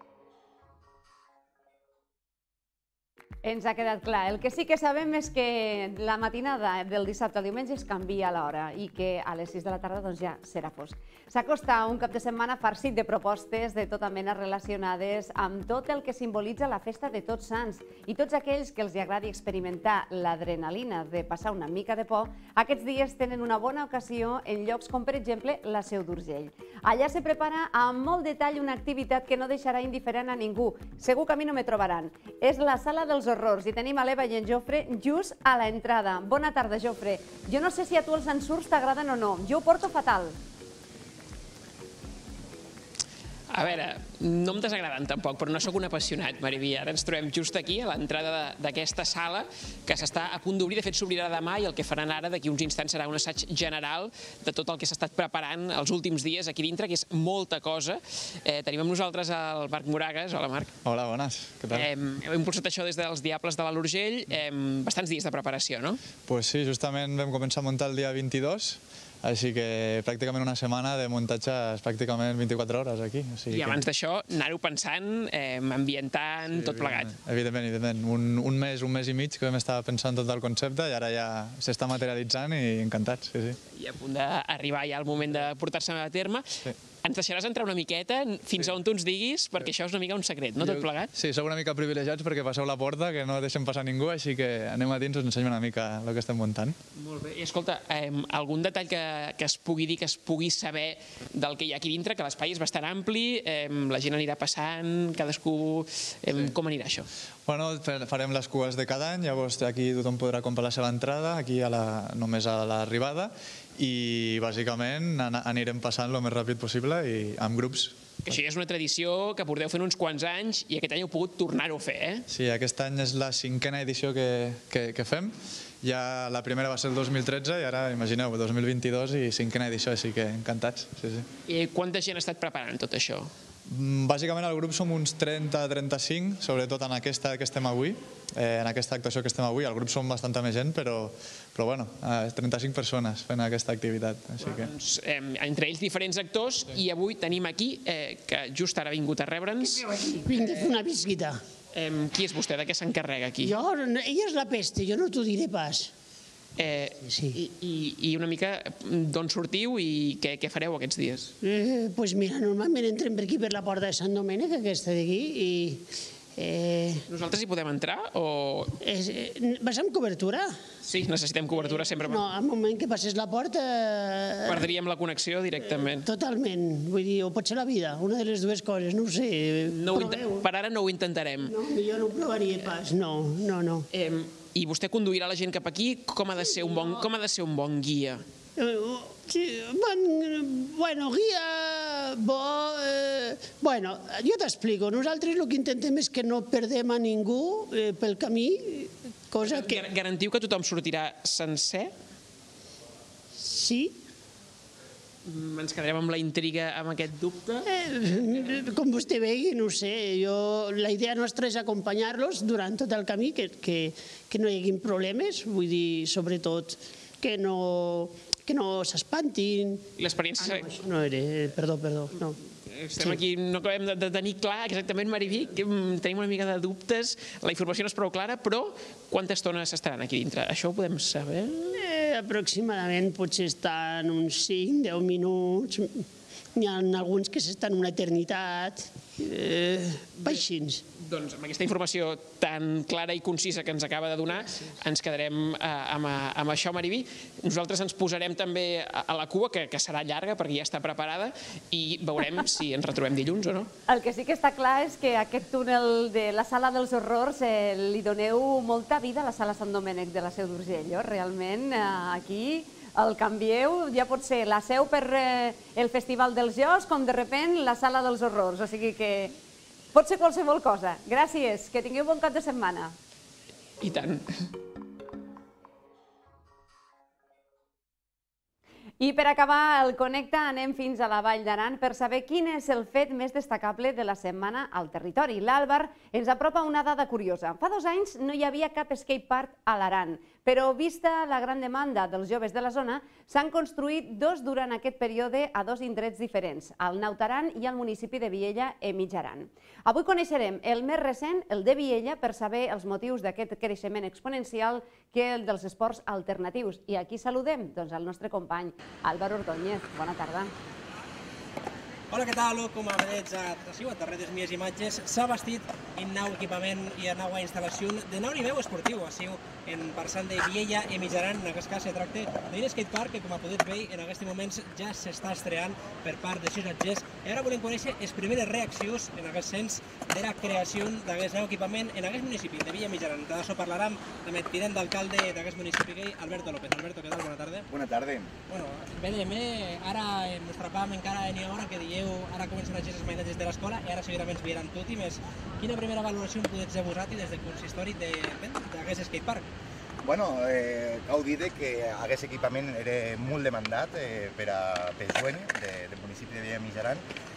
Ens ha quedat clar. El que sí que sabem és que la matinada del dissabte al diumenge es canvia l'hora i que a les 6 de la tarda doncs, ja serà fosc. S'acosta un cap de setmana farcit de propostes de tota mena relacionades amb tot el que simbolitza la festa de Tots Sants i tots aquells que els agradi experimentar l'adrenalina de passar una mica de por, aquests dies tenen una bona ocasió en llocs com, per exemple, la Seu d'Urgell. Allà se prepara amb molt detall una activitat que no deixarà indiferent a ningú. Segur que a mi no me trobaran. És la Sala dels Horrors i tenim a l'Eva i en Jofre just a l'entrada. Bona tarda, Jofre. Jo no sé si a tu els ensurts t'agraden o no. Jo ho porto fatal. A veure, no em desagraden tampoc, però no sóc un apassionat, Mariví. Ara ens trobem just aquí, a l'entrada d'aquesta sala, que s'està a punt d'obrir. De fet, s'obrirà demà i el que faran ara, d'aquí uns instants, serà un assaig general de tot el que s'ha estat preparant els últims dies aquí dintre, que és molta cosa. Eh, tenim amb nosaltres el Marc Moragas. Hola, Marc. Hola, bones. Què tal? Eh, heu impulsat això des dels Diables de l'Alt Urgell. Eh, bastants dies de preparació, no? Pues sí, justament vam començar a muntar el dia 22, així que pràcticament una setmana de muntatges pràcticament 24 hores aquí. O sigui I abans d'això, anar-ho pensant, eh, ambientant, sí, tot plegat. Evidentment, evidentment. Un, un mes, un mes i mig que vam estar pensant tot el concepte i ara ja s'està materialitzant i encantats, sí, sí. I a punt d'arribar ja al moment de portar-se a terme. Sí. Ens deixaràs entrar una miqueta fins sí. a on tu ens diguis, perquè això és una mica un secret, no, tot plegat? Sí, sou una mica privilegiats perquè passeu la porta, que no deixem passar ningú, així que anem a dins, us ensenyem una mica el que estem muntant. Molt bé. I escolta, eh, algun detall que, que es pugui dir, que es pugui saber del que hi ha aquí dintre, que l'espai és bastant ampli, eh, la gent anirà passant, cadascú... Eh, sí. Com anirà això? Bueno, farem les cues de cada any, llavors aquí tothom podrà comprar la seva entrada, aquí a la, només a l'arribada, i bàsicament anirem passant el més ràpid possible i amb grups. Que això ja és una tradició que porteu fent uns quants anys i aquest any heu pogut tornar-ho a fer, eh? Sí, aquest any és la cinquena edició que, que, que fem. Ja la primera va ser el 2013 i ara, imagineu, 2022 i cinquena edició, així que encantats. Sí, sí. I quanta gent ha estat preparant tot això? Mm, bàsicament el grup som uns 30-35, sobretot en aquesta que estem avui, eh, en aquesta actuació que estem avui. El grup som bastanta més gent, però, però bueno, eh, 35 persones fent aquesta activitat. Així que... Doncs, eh, entre ells diferents actors sí. i avui tenim aquí, eh, que just ara ha vingut a rebre'ns... Vinc de fer una visita. Eh, qui és vostè? De què s'encarrega aquí? Jo, ella és la peste, jo no t'ho diré pas. Eh, sí. i, i, I una mica d'on sortiu i què, què fareu aquests dies? Eh, pues mira, normalment entrem per aquí per la porta de Sant Domènec, aquesta d'aquí, i... Eh... Nosaltres hi podem entrar o...? És, eh, vas amb cobertura? Sí, necessitem cobertura sempre. No, al moment que passes la porta... Eh, Perdríem la connexió directament. Totalment, vull dir, o pot ser la vida, una de les dues coses, no ho sé. No ho per ara no ho intentarem. No, jo no ho provaria pas, no, no, no. Eh, i vostè conduirà la gent cap aquí, com ha de ser un bon, com ha de ser un bon guia? Sí, bon, bueno, guia bo... Eh, bueno, jo t'explico. Nosaltres el que intentem és que no perdem a ningú eh, pel camí, cosa que... Garantiu que tothom sortirà sencer? Sí, Mm, ens quedarem amb la intriga, amb aquest dubte? Eh, com vostè vegi, no sé, jo, la idea nostra és acompanyar-los durant tot el camí, que, que, que no hi hagin problemes, vull dir, sobretot que no, que no s'espantin. L'experiència... Ah, no, no era, perdó, perdó, no. Estem sí. aquí, no acabem de, de tenir clar exactament, Mariví, que tenim una mica de dubtes, la informació no és prou clara, però quanta estona s'estaran aquí dintre? Això ho podem saber? Eh, aproximadament potser estan uns 5-10 minuts, n'hi ha alguns que s'estan una eternitat, eh, baixins. Doncs amb aquesta informació tan clara i concisa que ens acaba de donar, ens quedarem eh, amb, amb això, Mariví. Nosaltres ens posarem també a, a la cua, que, que serà llarga perquè ja està preparada, i veurem si ens retrobem dilluns o no. El que sí que està clar és que aquest túnel de la Sala dels Horrors eh, li doneu molta vida a la Sala Sant Domènec de la Seu d'Urgell. Realment, eh, aquí el canvieu, ja pot ser la seu per eh, el Festival dels Jocs, com de repent la Sala dels Horrors. O sigui que Pot ser qualsevol cosa. Gràcies, que tingueu bon cap de setmana. I tant. I per acabar el Connecta anem fins a la Vall d'Aran per saber quin és el fet més destacable de la setmana al territori. L'Àlvar ens apropa una dada curiosa. Fa dos anys no hi havia cap skatepark a l'Aran, però vista la gran demanda dels joves de la zona, s'han construït dos durant aquest període a dos indrets diferents, al Nautaran i al municipi de Viella e Mitjaran. Avui coneixerem el més recent, el de Viella, per saber els motius d'aquest creixement exponencial que el dels esports alternatius. I aquí saludem doncs, el nostre company Álvaro Ordóñez. Bona tarda. Hola, què tal? Com a vedeig a Traciu, a darrere des mies imatges, s'ha vestit en nou equipament i en nova instal·lació de nou nivell esportiu, així en Parsant de Viella i Mitjaran, en aquest cas se tracta d'un skatepark que, com a podeu veure, en aquests moments ja s'està estreant per part de Xiusatgers i ara volem conèixer les primeres reaccions en aquest sens de la creació d'aquest nou equipament en aquest municipi de Villa Mitjaran. Tot això parlarem amb el tinent d'alcalde d'aquest municipi, Alberto López. Alberto, què tal? Bona tarda. Bona tarda. Bueno, veiem, eh? ara ens atrapàvem encara en hora que dieu ara comencen a els mainatges de l'escola i ara segurament ens vieran tot i més. Quina primera valoració em podeu fer vosaltres des del consistori d'aquest skatepark? Bueno, eh, cal dir que aquest equipament era molt demandat eh, per a pel de, del municipi de Villa Mijaran